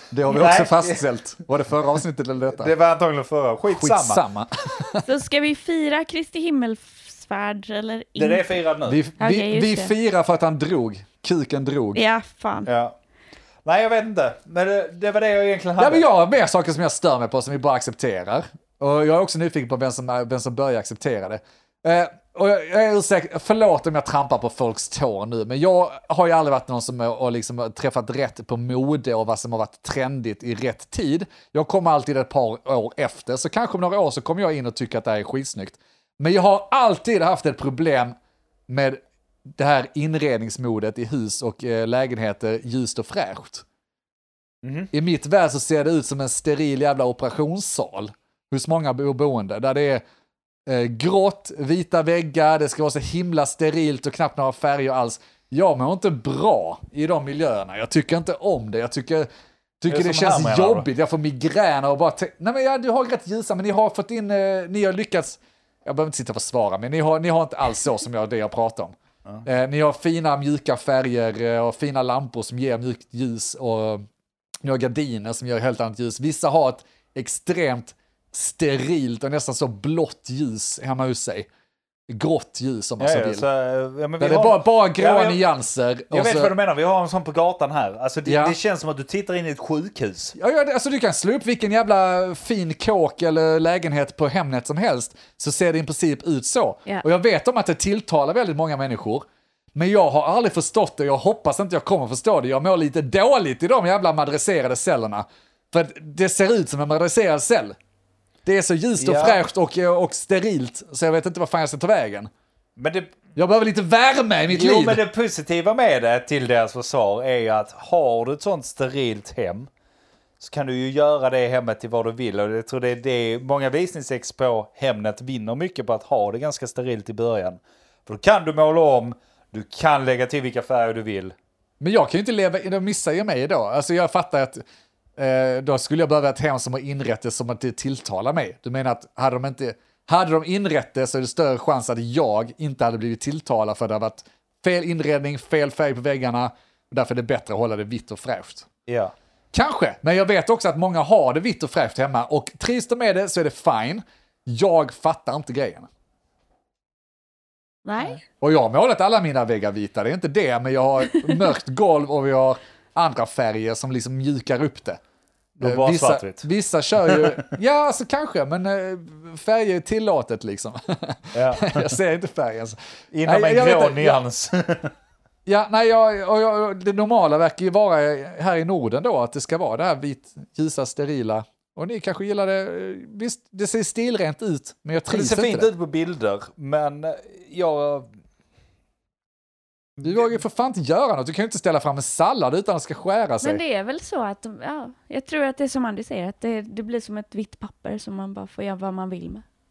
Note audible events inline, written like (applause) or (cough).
Det har vi Nej. också fastställt. Var det förra avsnittet eller detta? det var antagligen förra. Skitsamma. Skitsamma. Så ska vi fira Kristi himmelsfärd eller Det inte? är det jag firar nu. Vi, Okej, vi, just vi det. firar för att han drog. Kuken drog. Ja, fan. Ja. Nej, jag vet inte. Men det, det var det jag egentligen hade. Ja, men jag har mer saker som jag stör mig på som vi bara accepterar. Och jag är också nyfiken på vem som, vem som börjar acceptera det. Eh, och jag, jag är ursäkt, förlåt om jag trampar på folks tår nu, men jag har ju aldrig varit någon som har har liksom har träffat rätt på mode och vad som har varit trendigt i rätt tid. Jag kommer alltid ett par år efter, så kanske om några år så kommer jag in och tycka att det här är skitsnyggt. Men jag har alltid haft ett problem med det här inredningsmodet i hus och eh, lägenheter ljust och fräscht. I mitt värld så ser det ut som en steril jävla operationssal hos många bo- boende där det är eh, grått, vita väggar, det ska vara så himla sterilt och knappt några färger alls. Jag mår inte bra i de miljöerna. Jag tycker inte om det. Jag tycker, tycker Är det det, som här, känns menar du? jobbigt. Jag får migrän och bara tän- Nej men ja, du har rätt ljusa, men ni har fått in, eh, ni har lyckats, jag behöver inte sitta och försvara, men ni har, ni har inte alls så som jag, det jag pratar om. Eh, ni har fina mjuka färger eh, och fina lampor som ger mjukt ljus och ni har gardiner som gör helt annat ljus. Vissa har ett extremt sterilt och nästan så blått ljus hemma hos sig. Grått ljus om man Ja, så ja, vill. så, ja, men Där Alltså, vi det är har- bara, bara gråa Ja, jag- nyanser. Jag och vet så, vad du menar, vi har en sån på gatan här. Alltså det, Alltså- Ja. det känns som att du tittar in i ett sjukhus. Ja, ja, alltså du kan slå upp vilken jävla fin kåk eller lägenhet på Hemnet som helst, så ser det i princip ut så. Ja. Och jag vet om att det tilltalar väldigt många människor, men jag har aldrig förstått det, jag hoppas inte jag kommer förstå det. Jag mår lite dåligt i de jävla madresserade cellerna. För att det ser ut som en madresserad cell. Det är så ljust och Ja. fräscht och, och sterilt, så jag vet inte vad fan jag ska ta vägen. Men det, Jag behöver lite värme i mitt jo, liv. men det positiva med det till deras försvar är ju att har du ett sånt sterilt hem så kan du ju göra det hemmet till vad du vill. Och jag tror det är det många visningsex på Hemnet vinner mycket på att ha det ganska sterilt i början. För då kan du måla om, du kan lägga till vilka färger du vill. Men jag kan ju inte leva, då missar jag mig då. Alltså jag fattar att eh, då skulle jag behöva ett hem som har inrett det som att det tilltalar mig. Du menar att hade de inte, hade de inrett det så är det större chans att jag inte hade blivit tilltalad för det har varit fel inredning, fel färg på väggarna. Och därför är det bättre att hålla det vitt och fräscht. Ja. Kanske, men jag vet också att många har det vitt och fräscht hemma och trivs de med det så är det fine. Jag fattar inte grejen. Nej. Och jag har målat alla mina väggar vita, det är inte det, men jag har mörkt golv och vi har andra färger som liksom mjukar upp det. Och Eh, bara vissa, svartvitt. vissa kör ju, (laughs) ja alltså kanske, men eh, färger är tillåtet liksom. (laughs) Ja. jag ser inte färgen. så- Inom Nej, en jag vet grå inte. Jag- nyans. Ja, nej, jag, och jag, och det normala verkar ju vara här i Norden då, att det ska vara det här vit, ljusa, sterila. Och ni kanske gillar det, eh, visst, det ser stilrent ut, men jag Det trivs ser inte fint där. ut på bilder, men jag... Du vågar ju för fan inte göra något, du kan ju inte ställa fram en sallad utan att det ska skära sig. Men det är väl så att, de- ja, jag tror att det är som Andy säger, att det, det blir som ett vitt papper som man bara får göra vad man vill med.